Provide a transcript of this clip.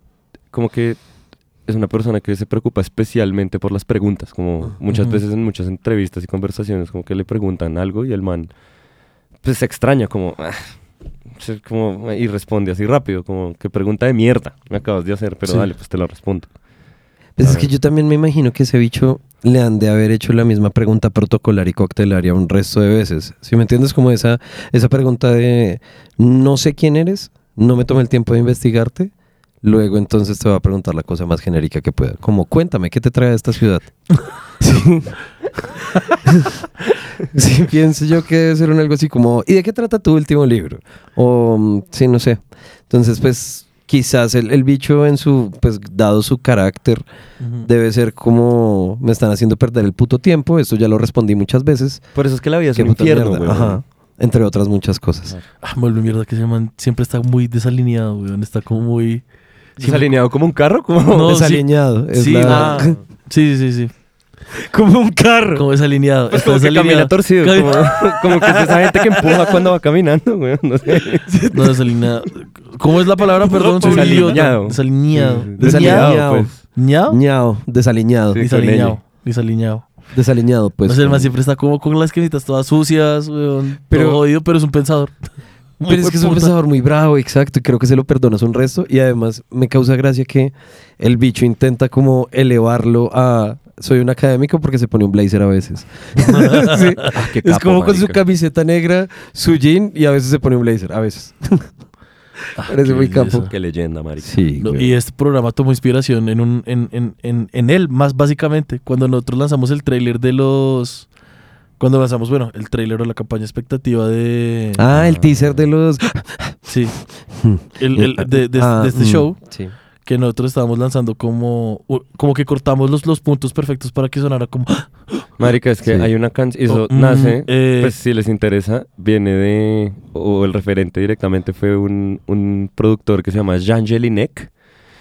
Como que es una persona que se preocupa especialmente por las preguntas. Como muchas Ujú. veces en muchas entrevistas y conversaciones como que le preguntan algo y el man... Pues se extraña como... "Ah, Sí, como, y responde así rápido, como que pregunta de mierda me acabas de hacer, pero Sí. dale, pues te lo respondo. Pues A es que ver. yo también me imagino que ese bicho le han de haber hecho la misma pregunta protocolar y coctelaria un resto de veces. Si me entiendes, como esa, esa pregunta de no sé quién eres, no me tomé el tiempo de investigarte, Luego entonces te va a preguntar la cosa más genérica que pueda. Como, cuéntame, ¿qué te trae a esta ciudad? sí. Sí, pienso yo que debe ser un algo así como, ¿y de qué trata tu último libro? O, mm, sí, no sé. Entonces, pues, quizás el, el bicho en su, pues, dado su carácter, Mm. debe ser como, me están haciendo perder el puto tiempo, esto ya lo respondí muchas veces. Por eso es que la vida es Qué un puta infierno, mierda. güey. Ajá. Entre otras muchas cosas. Ah, me vuelve mierda que se llaman. Siempre está muy desalineado, weón. Está como muy. ¿Desalineado como un carro? Como, No, Desalineado. es sí, la- ah, sí, sí, sí. como un carro. Como desalineado. Pues está como que camina desalineado. torcido. Cami- Como, como que es esa gente que empuja cuando va caminando, güey. No sé. No, desalineado. ¿Cómo es la palabra? Perdón, soy un Desalineado. idiota. Desalineado. Desalineado, Desalineado. pues. ¿Ñao? Ñao, desalineado. Sí. con Desalineado. Desalineado. Desalineado, pues. no sé, el man siempre está como con las camisetas todas sucias, weón. Pero, Pero- todo jodido, pero es un pensador. Pero es que es un pensador muy bravo, exacto, y creo que se lo perdonas un resto. Y además me causa gracia que el bicho intenta como elevarlo a soy un académico porque se pone un blazer a veces. Sí. Ah, qué es capo, como con su marica. camiseta negra, su jean y a veces se pone un blazer, a veces. Ah, Parece muy capo. Qué leyenda, marica. Sí, No, güey. y este programa tomó inspiración en, un, en, en, en, en él, más básicamente, cuando nosotros lanzamos el tráiler de los... Cuando lanzamos, bueno, el tráiler o la campaña expectativa de... Ah, el teaser de los... Sí. El, el- de, de- Ah, de este mm, show, Sí. que nosotros estábamos lanzando como... u- Como que cortamos los, los puntos perfectos para que sonara como... Marica, es que Sí. hay una canción. Eso Oh, mm, nace. eh. pues si les interesa, viene de. O el referente directamente fue un, un productor que se llama Jean Jelinek.